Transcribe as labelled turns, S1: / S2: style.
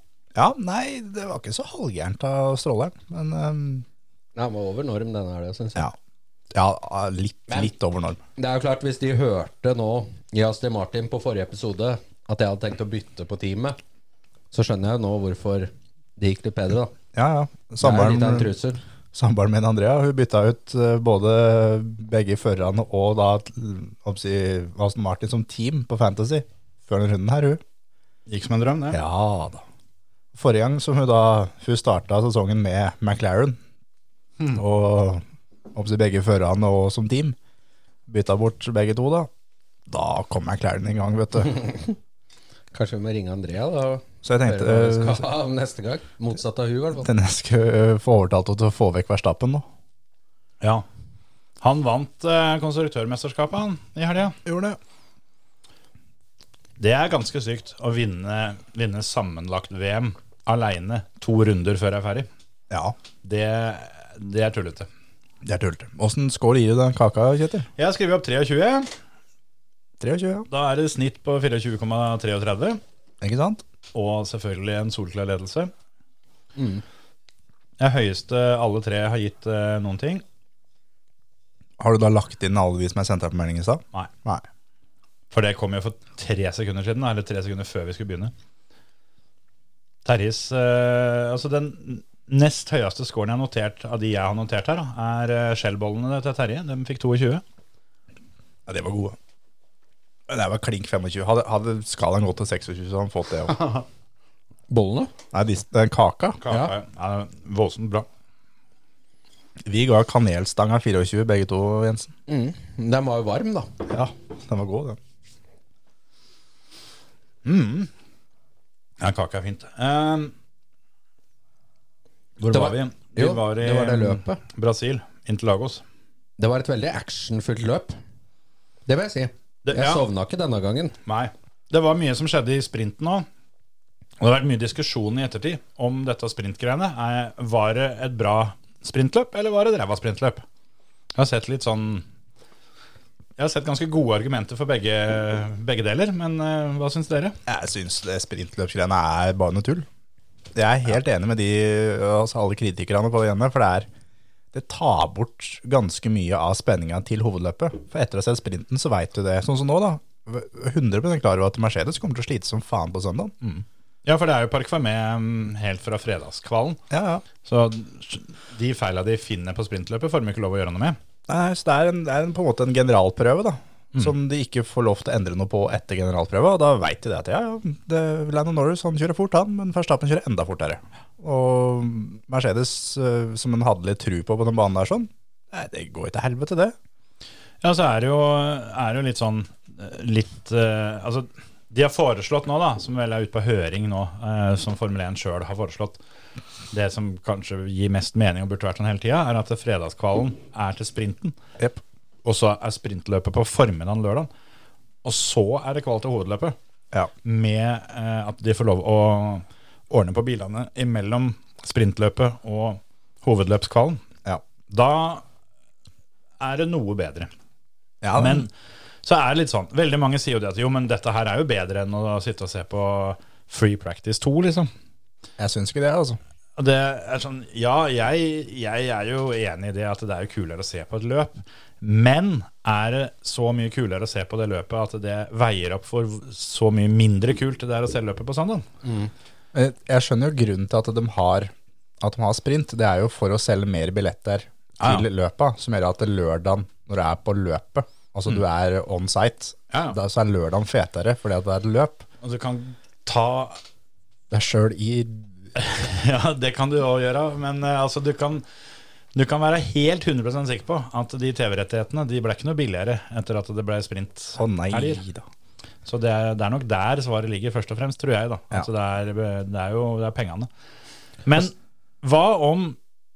S1: Ja, nei, det var ikke så halvgærent av stråleren. Men um,
S2: Den var over norm, denne helga, syns jeg.
S1: Ja, ja litt, litt over norm.
S2: Det er jo klart, hvis de hørte nå i Aston Martin på forrige episode at jeg hadde tenkt å bytte på teamet, så skjønner jeg jo nå hvorfor det gikk litt bedre, da.
S1: Ja, ja.
S2: Det er
S3: eh,
S2: litt av en
S1: Samboeren
S2: trussel.
S1: samboeren min Andrea hun bytta ut eh, både begge førerne og da oppsi, Aston Martin som team på Fantasy før den runden her, hun.
S3: Gikk som en drøm, det.
S1: Ja da. Forrige gang som hun da Hun starta sesongen med McLaren.
S3: Hmm.
S1: Og opptil begge førerne og som team. Bytta bort begge to, da. Da kom McLaren i gang, vet du.
S2: Kanskje vi må ringe Andrea, da. og
S1: Så jeg
S2: høre hva vi
S3: eh,
S1: tenkte
S2: skal ha om neste gang. Motsatt av hun, i hvert fall.
S1: Denne skulle øh, få overtalt henne til å få vekk Verstappen nå.
S3: Ja. Han vant eh, konstruktørmesterskapet han, i helga.
S1: Gjorde det.
S3: Det er ganske sykt å vinne, vinne sammenlagt VM aleine to runder før jeg er ferdig.
S1: Ja,
S3: Det, det er tullete.
S1: det er tullete. Åssen skål gir du den kaka, Kjetil?
S3: Jeg har skrevet opp 23.
S1: 23, ja.
S3: Da er det snitt på 24,33.
S1: Ikke sant?
S3: Og selvfølgelig en solklar ledelse. Jeg høyeste alle tre har gitt eh, noen ting.
S1: Har du da lagt inn alle de som jeg sendte deg på melding i stad?
S3: Nei.
S1: Nei.
S3: For det kom jo for tre sekunder siden, eller tre sekunder før vi skulle begynne. Terjes eh, Altså, den nest høyeste scoren jeg har notert av de jeg har notert her, da, er eh, skjellbollene til Terje. De fikk 22.
S1: Ja, de var gode. Det var klink 25. Hadde, hadde skalaen gått til 26, så hadde han fått det òg.
S2: Bollene?
S1: Nei, de, den kaka.
S3: Kaka, ja. det er voldsomt bra.
S1: Vi ga kanelstanga 24, begge to, Jensen.
S2: Den var jo varm, da.
S1: Ja, den var god, den.
S3: Ja, kake er fint. Eh, hvor
S2: Det
S3: var,
S2: var-
S3: vi? Vi
S2: jo,
S3: var i
S2: det var det løpet.
S3: Brasil. Interlagos.
S2: Det var et veldig actionfullt løp. Det vil jeg si.
S3: Det-
S2: jeg
S3: ja.
S2: sovna ikke denne gangen.
S3: Nei. Det var mye som skjedde i sprinten òg. Og det har vært mye diskusjon i ettertid om dette sprintgreiene. Er- Var det et bra sprintløp, eller var det et ræva sprintløp? Jeg har sett litt sånn Jeg har sett ganske gode argumenter for begge, begge deler, men eh, hva syns dere?
S1: Jeg syns det sprintløpsgreiene er bare noe tull. Jeg er helt enig med de, altså alle kritikerne på det ene, for det er det tar bort ganske mye av spenninga til hovedløpet. For etter å ha sett sprinten, så veit du det. Sånn som nå, da. 100 klar over at Mercedes kommer til å slite som faen på Mm. søndag.
S3: Ja, for det er jo Parkvermé mm, helt fra fredagskvalen.
S1: Ja, ja.
S3: Så de feila de finner på sprintløpet, får de ikke lov å gjøre noe med.
S1: Nei, så det er, en, det er en, på en måte en generalprøve, da. Som de ikke får lov til å endre noe på etter generalprøva. Og da veit de det at ja, ja, det, Landon Norris han kjører fort, han, men Verstappen kjører enda fortere. Og Mercedes, eh, som en hadde litt tru på på den banen der sånn, nei, det går jo til helvete, det.
S3: Ja, så er det jo, er det jo litt sånn eh, Litt eh, Altså, de har foreslått nå, da, som vel er ute på høring nå, eh, som Formel 1 sjøl har foreslått Det som kanskje gir mest mening og burde vært sånn hele tida, er at fredagskvalen er til sprinten,
S1: Jepp.
S3: og så er sprintløpet på formiddagen lørdag. Og så er det kval til hovedløpet,
S1: Ja.
S3: med eh, at de får lov å ordne på bilene imellom sprintløpet og hovedløpskvalen.
S1: ja.
S3: Da er det noe bedre.
S1: ja
S3: Men så er det litt sånn Veldig mange sier jo det at jo, men dette her er jo bedre enn å sitte og se på Free Practice 2, liksom.
S1: jeg syns ikke det, altså.
S3: Og det er sånn Ja, jeg, jeg er jo enig i det at det er jo kulere å se på et løp. Men er det så mye kulere å se på det løpet at det veier opp for så mye mindre kult det er å se løpet på søndag?
S1: Eh, Jeg skjønner jo grunnen til at de har, at de har sprint. Det er jo for å selge mer billetter
S3: Ja, ja.
S1: til løpa, som gjør at det lørdagen, når du er på løpet, altså du er on site,
S3: Mm. Ja, ja.
S1: da så er lørdagen fetere fordi at det er et løp.
S3: Og du kan ta
S1: Det er sjøl i
S3: Ja, det kan du òg gjøre, men eh, altså, du kan du kan være helt 100 sikker på at de TV-rettighetene de ble ikke noe billigere etter at det ble sprint.
S1: Å nei
S3: Helger.
S1: da.
S3: Så det er, det er nok der svaret ligger, først og fremst, tror jeg. da. Altså, det, er, det er jo det er pengene. Men hva om